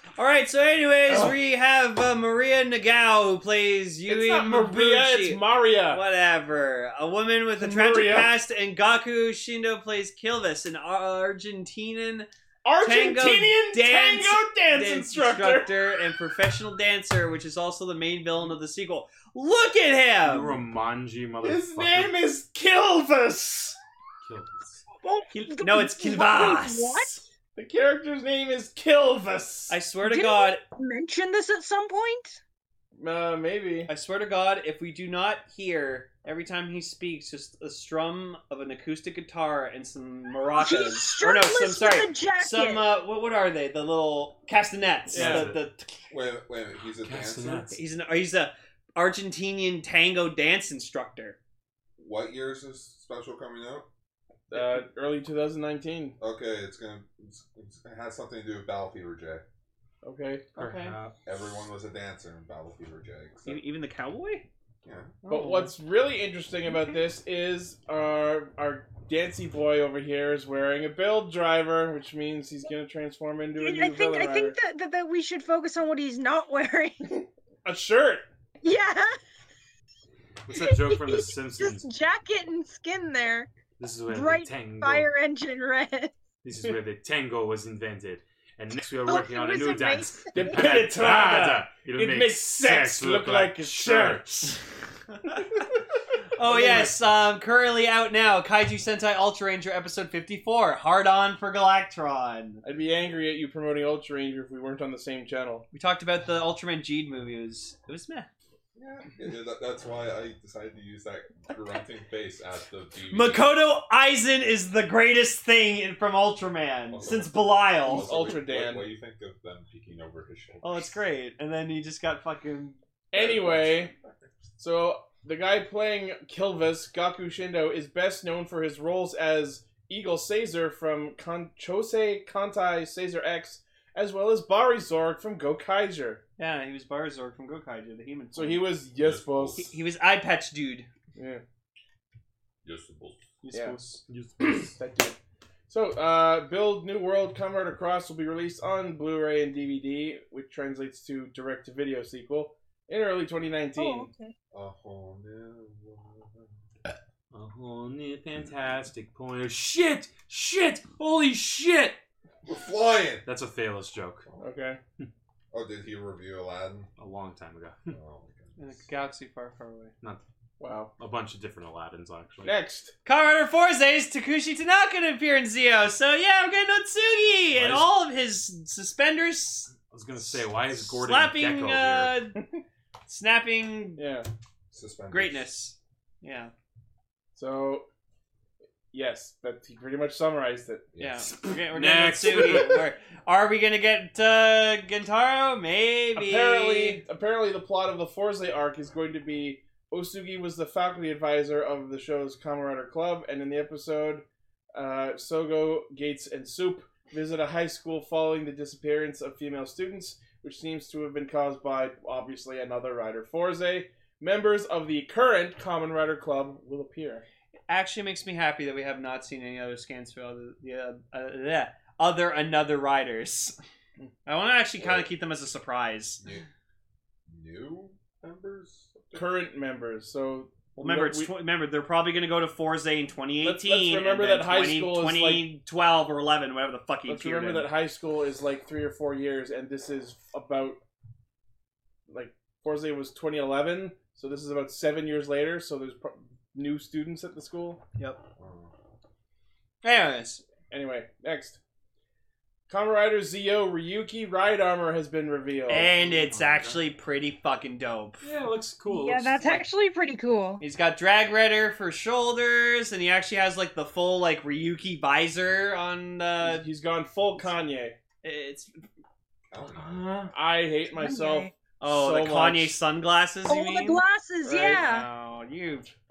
All right. So, anyways, Ugh. we have uh, Maria Nagao who plays Yui Oh. it's not Maria, Mabuchi. it's Maria! Whatever. A woman with a Maria. tragic past, and Gaku Shindo plays Kilvis, an Argentinian Argentinian tango dance- dance, dance instructor! and professional dancer, which is also the main villain of the sequel. Look at You him! Romanji motherfucker. His name is Kilvis! Kill Well, Kil- the- no, it's wait, Kilvas. What? The character's name is Kilvis. I swear to Didn't God, Mention this at some point. uh, maybe. I swear to God, if we do not hear every time he speaks just a strum of an acoustic guitar and some He's maracas, or no, shirtless some sorry, with a jacket. some uh, what, what are they? The little castanets. Yeah. The, the Wait, a minute, wait, a minute, he's a dancer. Castanets. He's an he's a Argentinian tango dance instructor. What year is this special coming out? Uh, early 2019. Okay, it's gonna it's, it's, it has something to do with Battle Fever J. Okay. Perhaps. Everyone was a dancer in Battle Fever J. except- E- Even the cowboy. yeah. Oh. But what's really interesting about this is our our dancy boy over here is wearing a build driver, which means he's gonna transform into a I- new I think Build I think rider. that, that that we should focus on what he's not wearing. a shirt. yeah, What's that joke from The Simpsons? just jacket and skin there. This is where the bright tango. Fire engine red. This is where the tango was invented. And next we are Oh, working it on a was new a dance. race. The penetrada. It'll It make makes sex look like a shirt. Oh yes, um, currently out now, Kaiju Sentai Ultra Ranger episode fifty-four. Hard on for Galactron. I'd be angry at you promoting Ultra Ranger if we weren't on the same channel. We talked about the Ultraman Jeed movie. It was it was meh. Yeah, yeah, that, that's why I decided to use that grunting face as the DVD. Makoto Aizen is the greatest thing in, from Oh. Ultraman since Belial. Also, Ultra wait, Dan. What, what do you think of them peeking over his shoulder? Oh, it's great. And then he just got fucking Anyway, so the guy playing Kilvis, Gaku Shindo, is best known for his roles as Eagle Caesar from Con- Chose Kantai Caesar X, as well as Bari Zorg from Go Kaiser. Yeah, he was Barzorg from Gokaiju, the human. So he was yes boss. he, he was eye patch dude. Yeah, Just the bull. Yeah. supposed- that dude. So, uh, Build New World Come Right Across will be released on Blu-ray and DVD, which translates to direct-to-video sequel in early 2019. Oh, okay. A whole new world. A whole new fantastic point of shit, shit, holy shit. We're flying. That's a Phalos joke. Okay. Oh, did he review Aladdin? A long time ago. Oh my In a goodness. galaxy far, far away. Wow. A bunch of different Aladdins, actually. Next. Carter Forze's Takushi Tanaka to appear in Zio, so yeah, we're getting Otsugi and Nice. all of his suspenders. I was gonna say, why is Gordon slapping, Gekko here? uh, snapping Yeah. Suspenders. greatness? Yeah, So, yes, that he pretty much summarized it. yeah. Yes. We're getting, we're Next. getting Otsugi. We're- are we gonna get uh, Gentaro? Maybe. Apparently, apparently, the plot of the Forza arc is going to be Osugi was the faculty advisor of the show's Camarader Club, and in the episode, uh, Sogo, Gates, and Soup visit a high school following the disappearance of female students, which seems to have been caused by obviously another rider Forza. Members of the current Common Rider Club will appear. actually makes me happy that we have not seen any other scans for other the uh, uh, bleh, other another riders. I want to actually kind of keep them as a surprise. New, new members. Current members. So Well, remember, it's We- tw- remember they're probably going to go to Forza in 2018. Let's- let's remember and then that high 20 school is like- 2012 or 11, whatever the fuck he Let's appeared remember in. that high school is like three or four years, and this is about like Forza was 2011, so this is about seven years later. So there's pro- new students at the school. Oh. Anyways, Anyway, next, Kamen Rider Zio Ryuki Ride Armor has been revealed. and it's Oh my God. actually pretty fucking dope. Yeah, it looks cool. It Yeah, looks that's like- actually pretty cool. He's got drag redder for shoulders, and he actually has like the full like Ryuki visor on. He's- Uh, he's gone full Kanye. it's Oh, Uh, I hate myself. Okay. oh So the Kanye much. sunglasses. you Oh, the mean? glasses, Right. yeah. Oh, you.